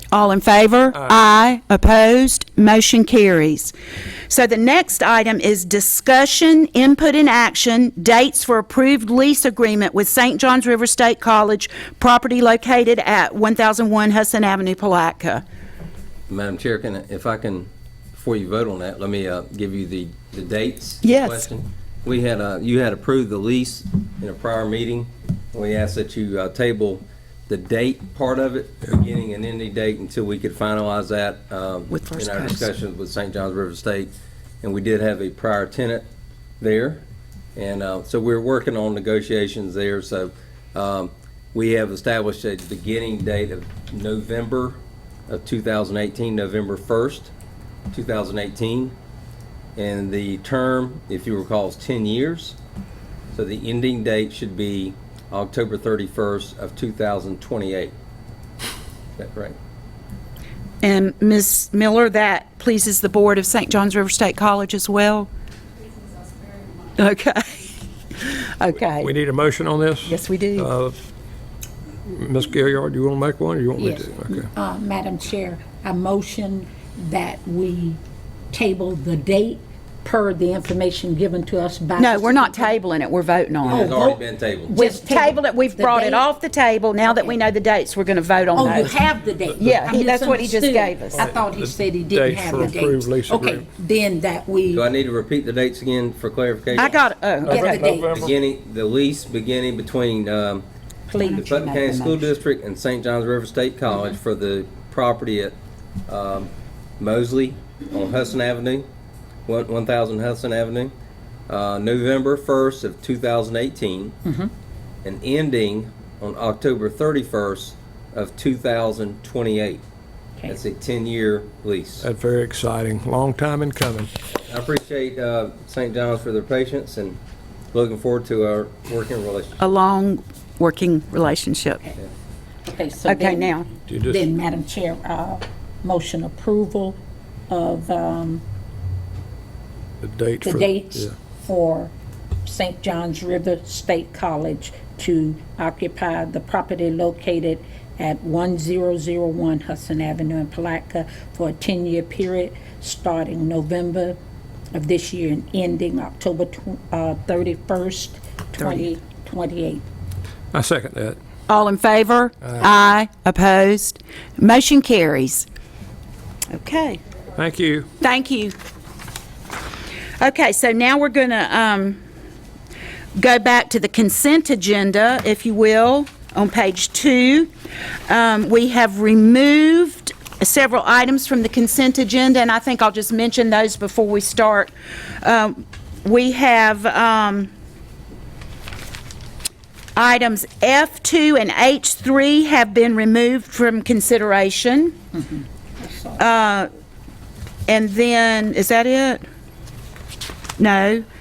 All in favor? Aye. Opposed? Motion carries. So the next item is discussion, input, and action, dates for approved lease agreement with St. Johns River State College, property located at 1001 Hudson Avenue, Palatka. Madam Chair, can, I- if I can, before you vote on that, let me uh, give you the, the dates. Yes. question. We had, uh, you had approved the lease in a prior meeting. We asked that you uh, table the date part of it, beginning and ending date, until we could finalize that. um, With first In our pass. discussions with St. John's River State. And we did have a prior tenant there. And uh, so we're working on negotiations there. So um, we have established a beginning date of November of 2018, November 1st, 2018. And the term, if you recall, is 10 years. So the ending date should be October 31st of 2028. Is that correct? And Ms. Miller, that pleases the board of St. Johns River State College as well? Okay. We Okay. need a motion on this? Yes, we do. Uh, Ms. Gilliard, do you want to make one, or you want me yes. to? Okay. Uh, Madam Chair, I motion that we table the date per the information given to us by. No, we're not tabling it, we're voting on it. It's already been tabled. Oh, Just Just tabled it, we've the brought it date. off the table, now that we know the dates, we're going to vote on Oh, you those. have the date? Yeah, I he- that's what he just misunderstood. gave us. I thought he The said he didn't dates have for the approved dates. lease Okay, agreement. then that we Do I need to repeat the dates again for clarification? I got, oh, get the okay. date, Beginning, the lease beginning between um, the please. Putnam County School District and St. John's River State College Mm-hmm. for the property at um, Mosley on Hudson Avenue, one- 1,000 Hudson Avenue, uh, November 1st of 2018, Mm-hmm. and ending on October 31st of 2028. That's a 10-year lease. That's very exciting, long time in coming. I appreciate uh, St. John's for their patience and looking forward to our working relationship. A long working relationship. so Okay, then- now, You just- Then, Madam Chair, uh, motion approval of um, The date the for- dates yeah. for St. John's River State College to occupy the property located at 1001 Hudson Avenue in Palatka for a 10-year period starting November of this year and ending October tw- uh, 31st, 2028. I second that. all in favor? Aye. Opposed? Motion carries. Okay. Thank you. Thank you. Okay, so now we're going to go back to the consent agenda, if you will, on page two. Um, We have removed several items from the consent agenda, and I think I'll just mention those before we start. Um, We have um, items F2 and H3 have been removed from consideration. And then, is that it? No?